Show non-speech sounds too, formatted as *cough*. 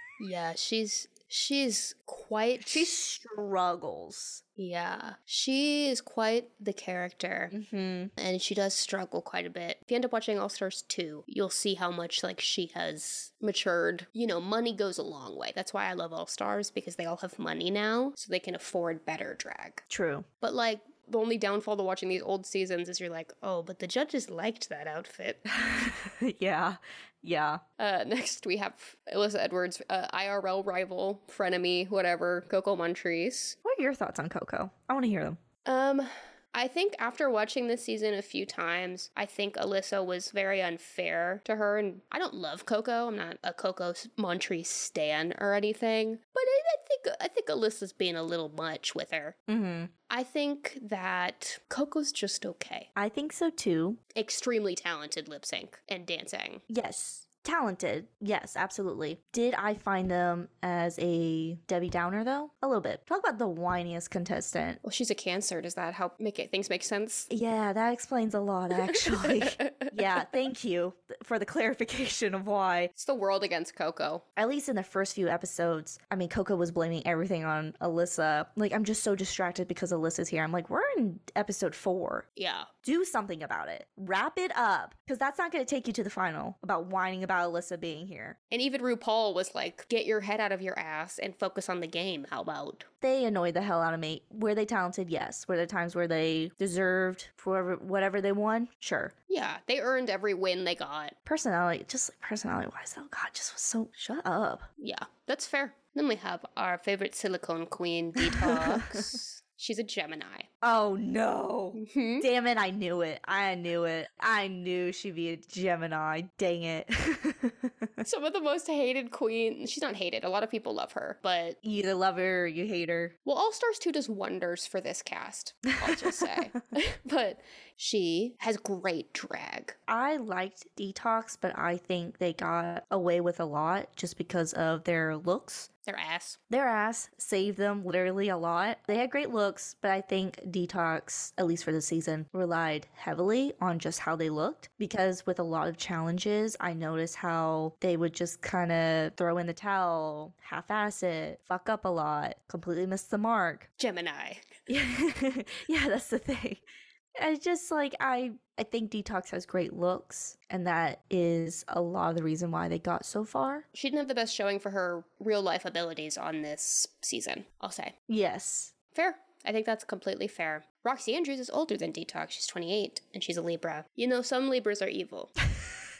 Yeah, she's she's quite she struggles. Yeah. She is quite the character Mm-hmm. and she does struggle quite a bit. If you end up watching All Stars 2, you'll see how much like she has matured. You know, money goes a long way. That's why I love All Stars because they all have money now, so they can afford better drag. True. *laughs* But like the only downfall to watching these old seasons is you're like, "Oh, but the judges liked that outfit." yeah. Yeah. Uh, *laughs* next, we have Alyssa Edwards, uh, IRL rival, frenemy, whatever, Coco Montrese. What are your thoughts on Coco? I want to hear them. Um, I think after watching this season a few times, I think Alyssa was very unfair to her. And I don't love Coco. I'm not a Coco S- Montrese stan or anything. But I, I think I think Alyssa's being a little much with her. Mm-hmm. I think that Coco's just okay. I think so too. Extremely talented lip sync and dancing. Yes. Talented. Yes, absolutely. Did I find them as a Debbie Downer though? A little bit. Talk about the whiniest contestant. Well, she's a Cancer. Does that help make it, things make *laughs* sense? Yeah, that explains a *laughs* lot actually. yeah, thank you th- for the clarification of why. It's the world against Coco. At least in the first few episodes, I mean, Coco was blaming everything on Alyssa. Like, I'm just so distracted because Alyssa's here. I'm like, we're in episode four. Yeah. do something about it. Wrap it up because that's not going to take you to the final about whining about Alyssa being here. And even RuPaul was like, get your head out of your ass and focus on the game. How about? They annoyed the hell out of me. Were they talented? Yes. Were there times where they deserved for whatever they won? Sure. Yeah, they earned every win they got. Personality, just like personality wise, though, God, just was so shut up. Yeah, that's fair. Then we have our favorite silicone *laughs* queen, Detox. She's a Gemini. Oh no. Mm-hmm. Damn it, I knew it. I knew it. I knew she'd be a Gemini. Dang it. *laughs* Some of the most hated queen. She's not hated. A lot of people love her, but you either love her or you hate her. well, All Stars 2 does wonders for this cast, I'll just *laughs* say. but she has great drag. I liked Detox, but I think they got away with a lot just because of their looks. Their ass. Their ass saved them literally a lot. They had great looks, but I think Detox, at least for this season, relied heavily on just how they looked because with a lot of challenges, I noticed how they would just kind of throw in the towel, half ass it, fuck up a lot, completely miss the mark. *laughs* Gemini. yeah, that's the thing. I just like I I think Detox has great looks and that is a lot of the reason why they got so far. She didn't have the best showing for her real life abilities on this season, I'll say. Yes. Fair. I think that's completely fair. Roxy Andrews is older than Detox. She's 28 and she's a Libra. You know, some Libras are evil.